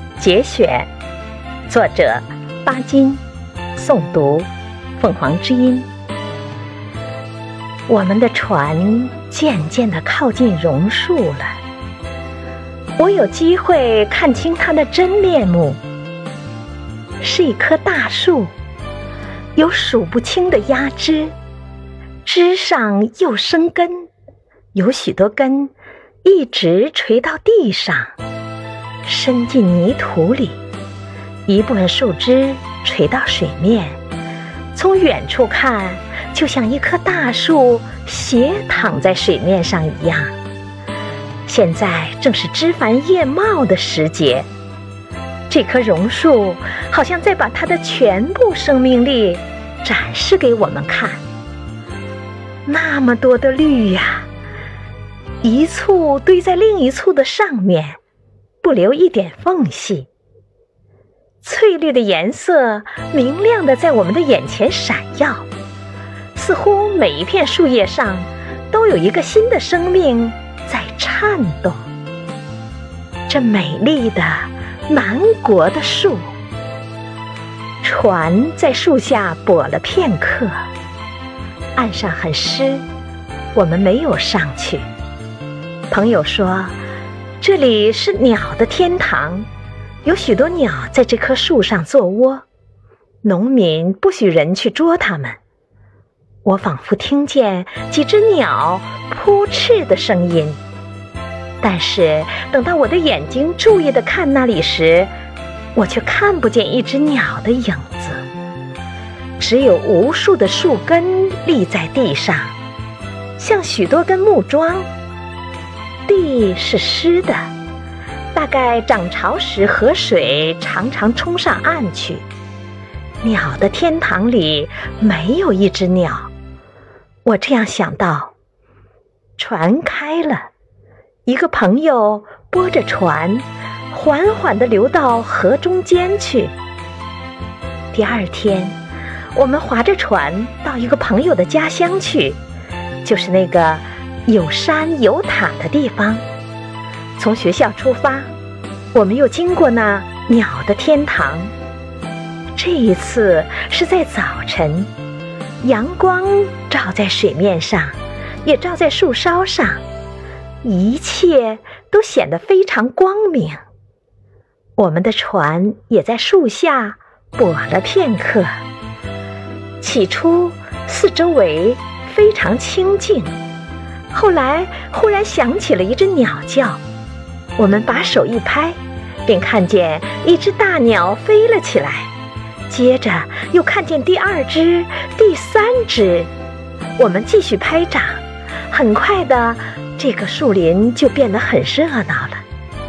节选，作者巴金，诵读凤凰之音。我们的船渐渐地靠近榕树了，我有机会看清它的真面目，是一棵大树，有数不清的压枝，枝上又生根，有许多根。一直垂到地上，伸进泥土里；一部分树枝垂到水面，从远处看，就像一棵大树斜躺在水面上一样。现在正是枝繁叶茂的时节，这棵榕树好像在把它的全部生命力展示给我们看。那么多的绿呀！一簇堆在另一簇的上面，不留一点缝隙。翠绿的颜色明亮的在我们的眼前闪耀，似乎每一片树叶上都有一个新的生命在颤动。这美丽的南国的树，船在树下泊了片刻，岸上很湿，我们没有上去。朋友说：“这里是鸟的天堂，有许多鸟在这棵树上做窝。农民不许人去捉它们。”我仿佛听见几只鸟扑翅的声音，但是等到我的眼睛注意的看那里时，我却看不见一只鸟的影子，只有无数的树根立在地上，像许多根木桩。地是湿的，大概涨潮时河水常常冲上岸去。鸟的天堂里没有一只鸟，我这样想到。船开了，一个朋友拨着船，缓缓地流到河中间去。第二天，我们划着船到一个朋友的家乡去，就是那个。有山有塔的地方，从学校出发，我们又经过那鸟的天堂。这一次是在早晨，阳光照在水面上，也照在树梢上，一切都显得非常光明。我们的船也在树下泊了片刻。起初，四周围非常清静。后来忽然响起了一只鸟叫，我们把手一拍，便看见一只大鸟飞了起来，接着又看见第二只、第三只，我们继续拍掌。很快的，这个树林就变得很热闹了，